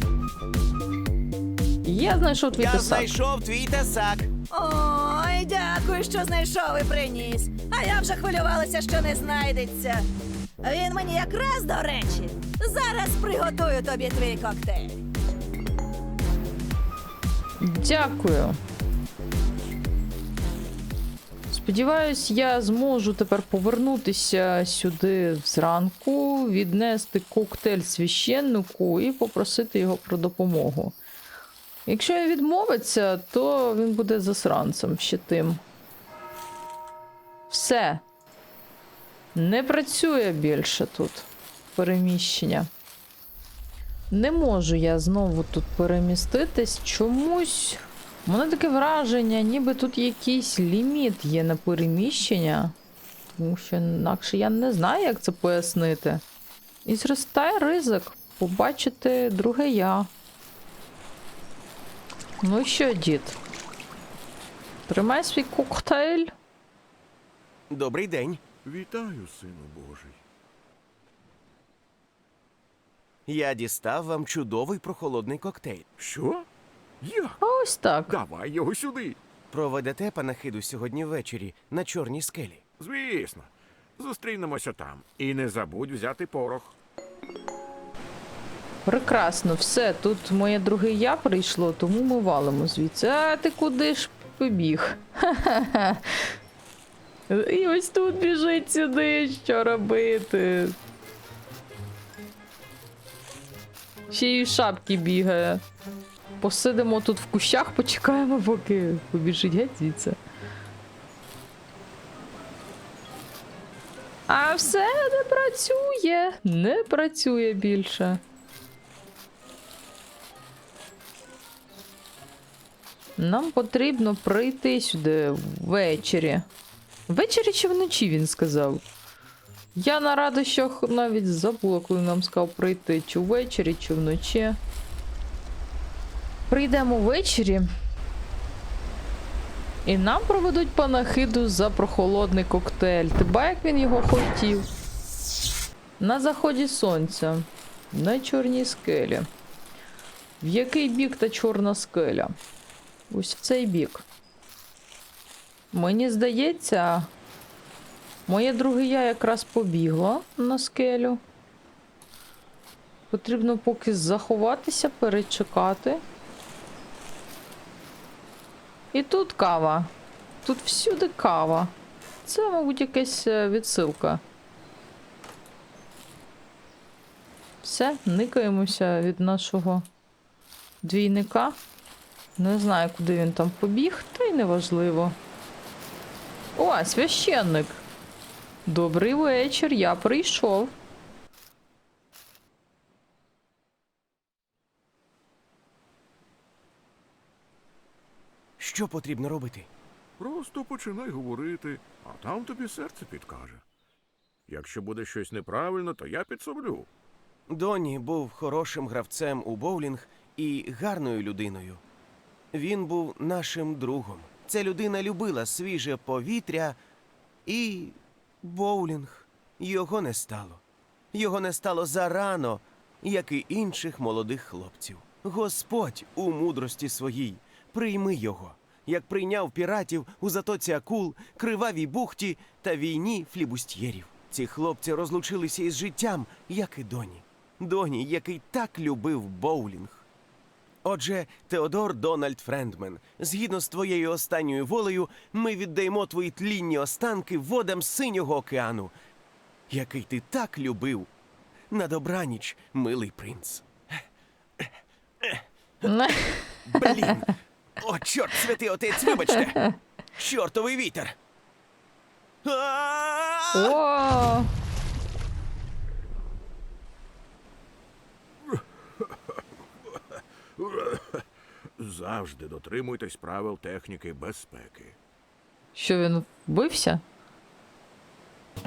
Я знайшов твій Я тесак. знайшов твій тесак. Ой, дякую, що знайшов і приніс. А я вже хвилювалася, що не знайдеться. Він мені якраз до речі. Зараз приготую тобі твій коктейль. Дякую. Сподіваюсь, я зможу тепер повернутися сюди зранку, віднести коктейль священнику і попросити його про допомогу. Якщо він відмовиться, то він буде засранцем ще тим. Все. Не працює більше тут переміщення. Не можу я знову тут переміститись. Чомусь. У мене таке враження, ніби тут якийсь ліміт є на переміщення. Тому що інакше я не знаю, як це пояснити. І зростає ризик побачити друге я. Ну що, дід? Тримай свій коктейль. Добрий день. Вітаю, сину Божий. Я дістав вам чудовий прохолодний коктейль. Що? Як? А ось так. Давай його сюди. Проведете панахиду сьогодні ввечері на чорній скелі. Звісно. Зустрінемося там. І не забудь взяти порох. Прекрасно, все, тут моє друге я прийшло, тому ми валимо звідси. А ти куди ж побіг? Ха-ха-ха. І ось тут біжить сюди, що робити. Ще й в шапки бігає. Посидимо тут в кущах, почекаємо, поки побіжить геть звідси. А все не працює, не працює більше. Нам потрібно прийти сюди ввечері. Ввечері чи вночі він сказав. Я на радощах навіть забула, коли нам сказав прийти, чи ввечері, чи вночі. Прийдемо ввечері. І нам проведуть панахиду за прохолодний коктейль. Ти ба, як він його хотів. На заході сонця, на чорній скелі. В який бік та чорна скеля? Ось в цей бік. Мені здається, моє друге я якраз побігло на скелю. Потрібно поки заховатися, перечекати. І тут кава. Тут всюди кава. Це, мабуть, якась е, відсилка. Все, никаємося від нашого двійника. Не знаю, куди він там побіг, та й неважливо. О, священник. Добрий вечір, я прийшов. Що потрібно робити? Просто починай говорити, а там тобі серце підкаже. Якщо буде щось неправильно, то я підсоблю. Доні був хорошим гравцем у боулінг і гарною людиною. Він був нашим другом. Ця людина любила свіже повітря і боулінг. Його не стало. Його не стало зарано, як і інших молодих хлопців. Господь у мудрості своїй прийми його, як прийняв піратів у затоці акул, кривавій бухті та війні флібустьєрів. Ці хлопці розлучилися із життям, як і доні. Доні, який так любив боулінг. Отже, Теодор Дональд Френдмен, згідно з твоєю останньою волею, ми віддаємо твої тлінні останки водам синього океану, який ти так любив. На добраніч, милий принц. Блін! О, чорт, святий отець, вибачте! Чортовий вітер! О! Завжди дотримуйтесь правил техніки безпеки. Що він вбився?